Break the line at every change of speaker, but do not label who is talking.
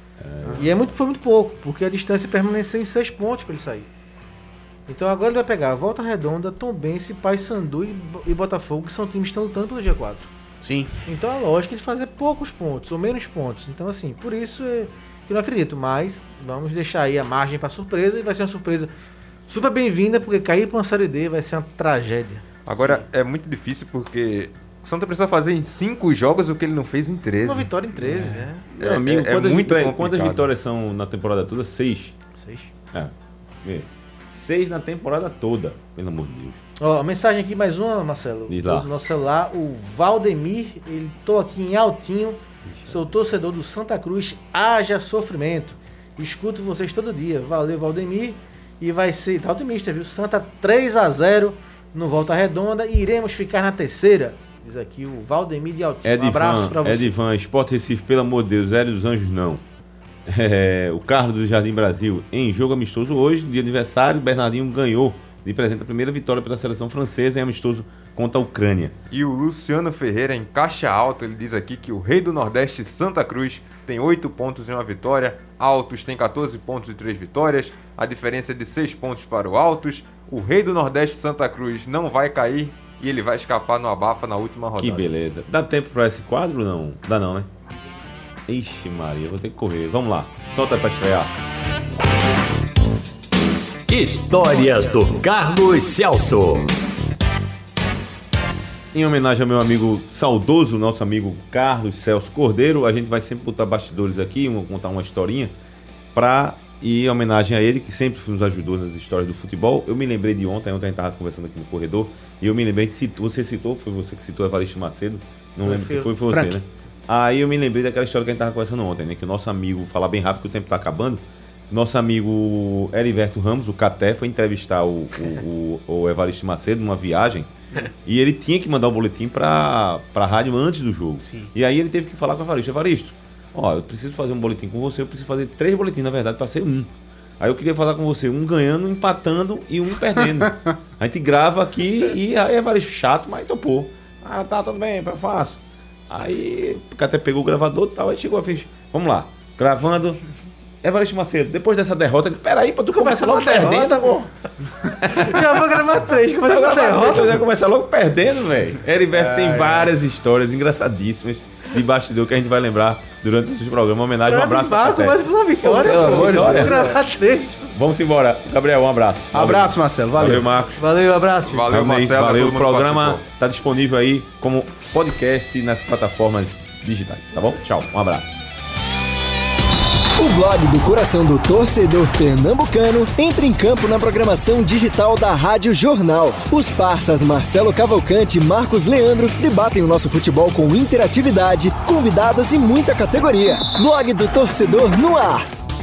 E é muito, foi muito pouco, porque a distância permaneceu em seis pontos para ele sair. Então agora ele vai pegar Volta Redonda, Tombense, Paysandu e, Bo- e Botafogo, que são times que estão lutando pelo G4.
Sim.
Então a lógica é de fazer poucos pontos, ou menos pontos. Então, assim, por isso é, eu não acredito, mas vamos deixar aí a margem para surpresa e vai ser uma surpresa super bem-vinda, porque cair para uma Série D vai ser uma tragédia.
Agora é muito difícil porque o Santa precisa fazer em 5 jogos o que ele não fez em 13.
Uma vitória em 13, né?
É,
Meu amigo,
é- é
quantas,
muito
vitórias,
complicado.
quantas vitórias são na temporada toda? Seis.
Seis.
É. Vê. Seis na temporada toda, pelo amor de Deus.
Ó, mensagem aqui, mais uma, Marcelo.
Diz lá.
Do nosso celular, o Valdemir, ele tô aqui em Altinho, sou torcedor do Santa Cruz, haja sofrimento. Escuto vocês todo dia. Valeu, Valdemir. E vai ser, tá otimista, viu? Santa 3 a 0 no Volta Redonda e iremos ficar na terceira. Diz aqui o Valdemir de Altinho. um
Edivan,
abraço pra você.
Edivan, é Sport Recife, pelo amor de Deus, Hélio dos Anjos não. É, o Carlos do Jardim Brasil, em jogo amistoso hoje, de aniversário, Bernardinho ganhou de presente a primeira vitória pela seleção francesa em amistoso contra a Ucrânia.
E o Luciano Ferreira, em caixa alta, ele diz aqui que o Rei do Nordeste, Santa Cruz, tem 8 pontos e uma vitória. Altos tem 14 pontos e 3 vitórias. A diferença é de 6 pontos para o Altos. O Rei do Nordeste, Santa Cruz, não vai cair e ele vai escapar no abafa na última
Que
rodada.
beleza. Dá tempo pra esse quadro? Não. Dá não, né? Ixi Maria, vou ter que correr. Vamos lá. Solta aí pra estrear.
Histórias do Carlos Celso.
Em homenagem ao meu amigo saudoso, nosso amigo Carlos Celso Cordeiro, a gente vai sempre botar bastidores aqui, vou contar uma historinha pra ir em homenagem a ele, que sempre nos ajudou nas histórias do futebol. Eu me lembrei de ontem, ontem a gente tava conversando aqui no corredor, e eu me lembrei de citou, você citou, foi você que citou Evaristo Macedo, não
Foi,
lembro
foi
quem
eu.
foi, foi você,
Frank.
né? Aí eu me lembrei daquela história que a gente tava conversando ontem, né? Que o nosso amigo, vou falar bem rápido que o tempo tá acabando, nosso amigo Heriberto Ramos, o Caté, foi entrevistar o, o, o- o Evaristo Macedo numa viagem e ele tinha que mandar o boletim pra, pra rádio antes do jogo.
Sim.
E aí ele teve que falar com o Evaristo: Evaristo, ó, eu preciso fazer um boletim com você, eu preciso fazer três boletins, na verdade, pra ser um. Aí eu queria falar com você, um ganhando, empatando e um perdendo. a gente grava aqui e aí Evaristo chato, mas topou. Ah, tá, tudo bem, eu faço. Aí o Caté pegou o gravador e tal, aí chegou a fez, vamos lá, gravando. Evaristo Macedo, depois dessa derrota, ele, peraí, pô, tu começa
tá
logo perdendo, pô.
Já vou gravar três, começa com a
Agora vai
derrota.
derrota, já começa logo perdendo, velho. Heriberto tem várias histórias engraçadíssimas de bastidor que a gente vai lembrar durante os programas. Uma homenagem, um abraço pra
Vai,
você.
começa pela vitória.
Pelo
pô.
amor de
Vamos
Deus.
gravar três.
Vamos embora. Gabriel, um abraço. Valeu.
Abraço, Marcelo.
Valeu,
Valeu.
Marcos.
Valeu, abraço. filho.
Valeu,
Amém.
Marcelo. a
Valeu.
todo
O
mundo que
programa
participou.
tá disponível aí como podcast nas plataformas digitais, tá bom? Tchau, um abraço.
O blog do coração do torcedor pernambucano entra em campo na programação digital da Rádio Jornal. Os parças Marcelo Cavalcante e Marcos Leandro debatem o nosso futebol com interatividade, convidados e muita categoria. Blog do torcedor no ar.